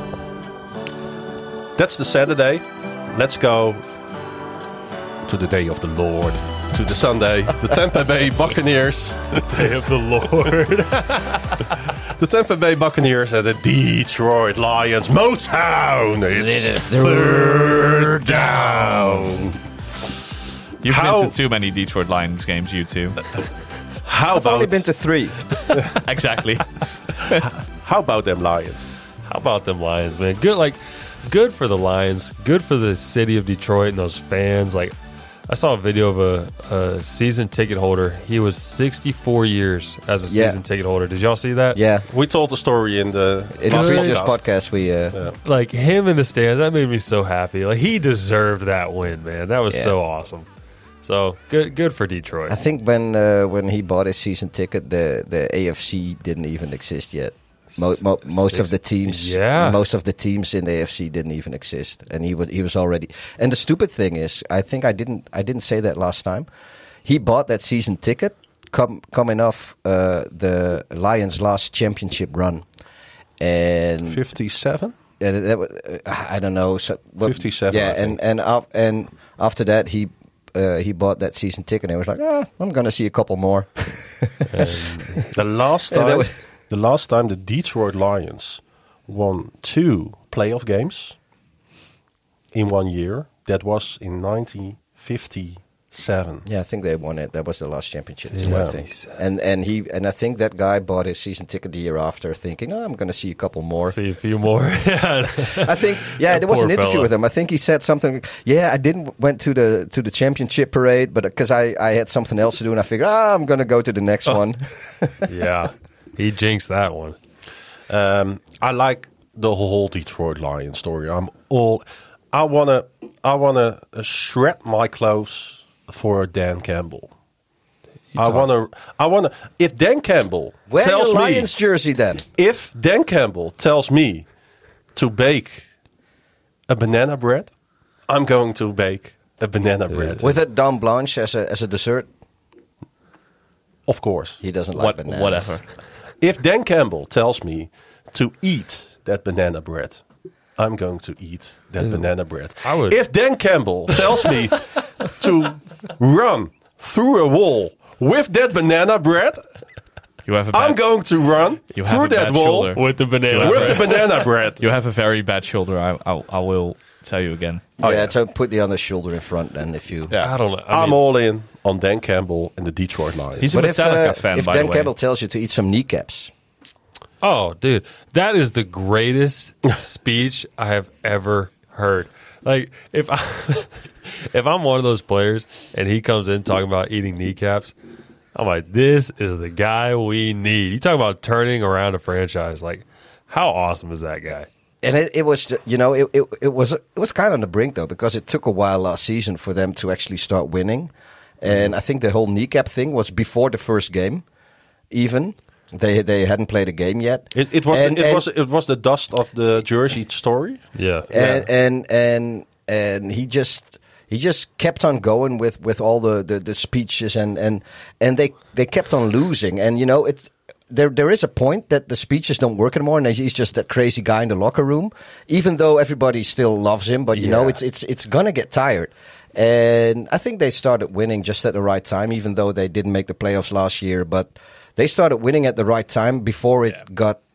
That's the Saturday. Let's go to the day of the Lord, to the Sunday, the Tampa Bay Buccaneers. Day of the Lord. The Tampa Bay Buccaneers and the Detroit Lions. Motown! It's third down. You've How- been to too many Detroit Lions games, you two. How Only about, been to three. exactly. how about them Lions? How about them Lions, man? Good, like, good for the Lions. Good for the city of Detroit and those fans. Like, I saw a video of a, a season ticket holder. He was 64 years as a Yeah. season ticket holder. Did y'all see that? Yeah. We told the story in the In the last previous podcast, we... Uh, like him in the stands that made me so happy like he deserved that win man that was Yeah. so awesome so good good for detroit I think when uh, when he bought his season ticket, the the AFC didn't even exist yet. Mo- mo- most six- of the teams, yeah. most of the teams in the AFC didn't even exist, and he was he was already. And the stupid thing is, I think I didn't I didn't say that last time. He bought that season ticket com- coming off uh, the Lions' last championship run, and 57? yeah, that, that, wa- uh, I don't know. So, but- 57, Yeah, I and and af- and after that he. Uh, he bought that season ticket and he was like, ah, I'm going to see a couple more. The last Yeah, that time, was- the last time the Detroit Lions won two playoff games in one year, that was in 1957. Seven. Yeah, I think they won it. That was the last championship. Yeah. too, I Wow. think. And and he and I think that guy bought his season ticket the year after, thinking, "Oh, I'm going to see a couple more." See a few more. yeah. I think, yeah, That there was poor an interview fella. with him. I think he said something. Yeah, I didn't went to the to the championship parade, but because I I had something else to do, and I figured, ah, I'm going to go to the next Oh. one. yeah. He jinxed that one. Um, I like the whole Detroit Lions story. I'm all. I wanna. I wanna shred my clothes for Dan Campbell. I wanna. I wanna. If Dan Campbell Wear your tells me, Lions jersey then. if Dan Campbell tells me to bake a banana bread, I'm going to bake a banana bread. With a Dame Blanche as a as a dessert, of course. he doesn't like What, bananas. whatever. If Dan Campbell tells me to eat that banana bread, I'm going to eat that banana bread. I would- If Dan Campbell tells me to run through a wall with that banana bread, You have a bad, I'm going to run You have through a that bad wall shoulder. With the banana. with the bread. banana bread. You have a very bad shoulder. I, I, I will tell you again. Oh, yeah, yeah. so put the other shoulder in front then if you. Yeah. I don't know. I I'm mean, all in on Dan Campbell and the Detroit Lions. He's a But if, Metallica uh, fan, if by Dan the way. Campbell tells you to eat some kneecaps, Oh, dude, that is the greatest speech I have ever heard. Like if I if I'm one of those players and he comes in talking about eating kneecaps, I'm like, this is the guy we need. You talk about turning around a franchise. Like, how awesome is that guy? And it, it was, ju- you know, it, it, it was it was kind of on the brink though because it took a while last season for them to actually start winning, and I think the whole kneecap thing was before the first game, even they they hadn't played a game yet. It, it was And- it and- was it was the dust of the jersey story. Yeah. and and and and he just he just kept on going with with all the the, the speeches and and and they they kept on losing and you know it's there, there is a point that the speeches don't work anymore, and he's just that crazy guy in the locker room. Even though everybody still loves him, but you know Yeah. it's it's it's gonna get tired. And I think they started winning just at the right time, even though they didn't make the playoffs last year. But they started winning at the right time before it got